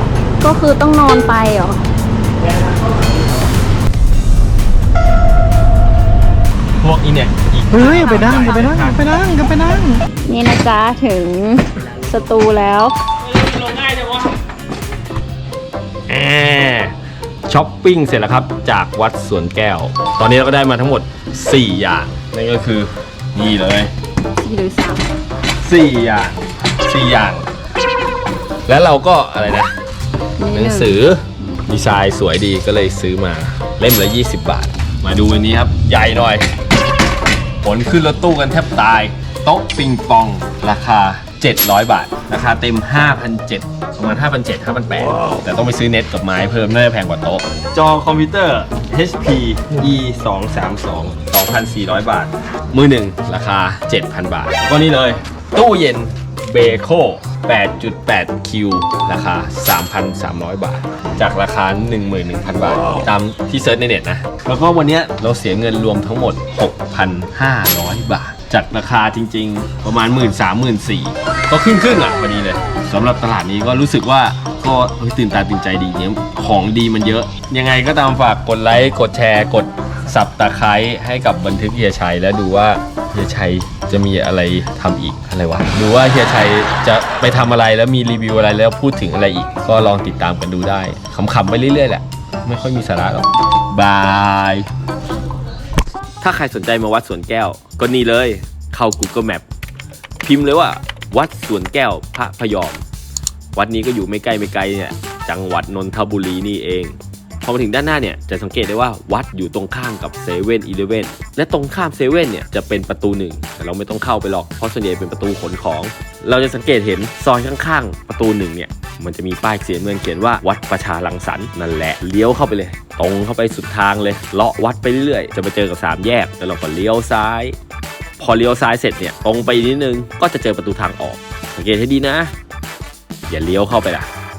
ก็คือต้องนอนไปเหรอ พวกอีเนี่ยอีกเฮ้ยไปนั่งไปนั่งไปนั่งกันไปนั่งนี่นะจ๊ะถึงสตูแล้วลงง่ายจังวะแอช้อปปิ้งเสร็จแล้วครับ จากวัดสวนแก้ว ตอนนี้เราก็ได้มาทั้งหมด 4 อย่างนั่นก็คือนี่เลยสี่ หรือสาม4อย่าง4อย่าง แล้วเราก็อะไรนะหนังสือดีไซน์สวยดีก็เลยซื้อมาเล่มละ 20 บาท มาดูอันนี้ครับ ใหญ่หน่อยผลขึ้นรถตู้กันแทบตาย โต๊ะปิงปองราคา 700 บาท ราคาเต็ม 5,700ประมาณ5,700 5,800 แต่ต้องไปซื้อเน็ตกับไม้เพิ่มน่าจะแพงกว่าโต๊ะ จอคอมพิวเตอร์ HP E 2 3 2 2,400 บาท มือหนึ่งราคา 7,000 บาท ก็นี่เลย ตู้เย็นเบโค8.8 คิว ราคา 3,300 บาท จากราคา 11,000 บาท ตามที่เซิร์ชในเน็ตนะ แล้วก็วันเนี้ยเราเสียเงินรวมทั้งหมด 6,500 บาท จากราคาจริง ๆ ประมาณ 1 3 0 0 0 0 4ก็ครึ่งครึ่งๆอะพอดีเลยสำหรับตลาดนี้ก็รู้สึกว่าก็เฮ้ยตื่นตาตื่นใจดีเนี่ยของดีมันเยอะ ยังไงก็ตามฝากกดไลค์กดแชร์ กดสับตะไคร้ให้กับบันทึกเฮียชัยแล้วดูว่าเฮียชัยจะมีอะไรทำอีกอะไรวะดูว่าเฮียชัยจะไปทำอะไรแล้วมีรีวิวอะไรแล้วพูดถึงอะไรอีก ก็ลองติดตามกันดูได้ขำๆไปเรื่อยๆแหละไม่ค่อยมีสาระหรอกบาย ถ้าใครสนใจมาวัดสวนแก้ว ก็นี่เลยเข้า Google Map พิมพ์เลยว่า วัดสวนแก้วพระพยอม วัดนี้ก็อยู่ไม่ใกล้ไม่ไกลเนี่ย จังหวัดนนทบุรีนี่เอง อมาถึงด้านหน้าเนี่ยจะสังเกตได้ว่าวัดอยู่ตรงข้ามกับเซเว่นอีเลเว่นและตรงข้ามเซเว่นเนี่ยจะเป็นประตูหนึ่งแต่เราไม่ต้องเข้าไปหรอกเพราะส่วนใหญ่เป็นประตูขนของ เราจะสังเกตเห็นซอยข้างๆประตูหนึ่งเนี่ยมันจะมีป้ายเสียเงินเขียนว่าวัดประชาลังสรรค์นั่นแหละเลี้ยวเข้าไปเลย ตรงเข้าไปสุดทางเลยเลาะวัดไปเรื่อยๆจะไปเจอกับสามแยกแล้วเราก็เลี้ยวซ้าย พอเลี้ยวซ้ายเสร็จเนี่ยตรงไปนิดนึงก็จะเจอประตูทางออก สังเกตให้ดีนะ อย่าเลี้ยวเข้าไปล่ะ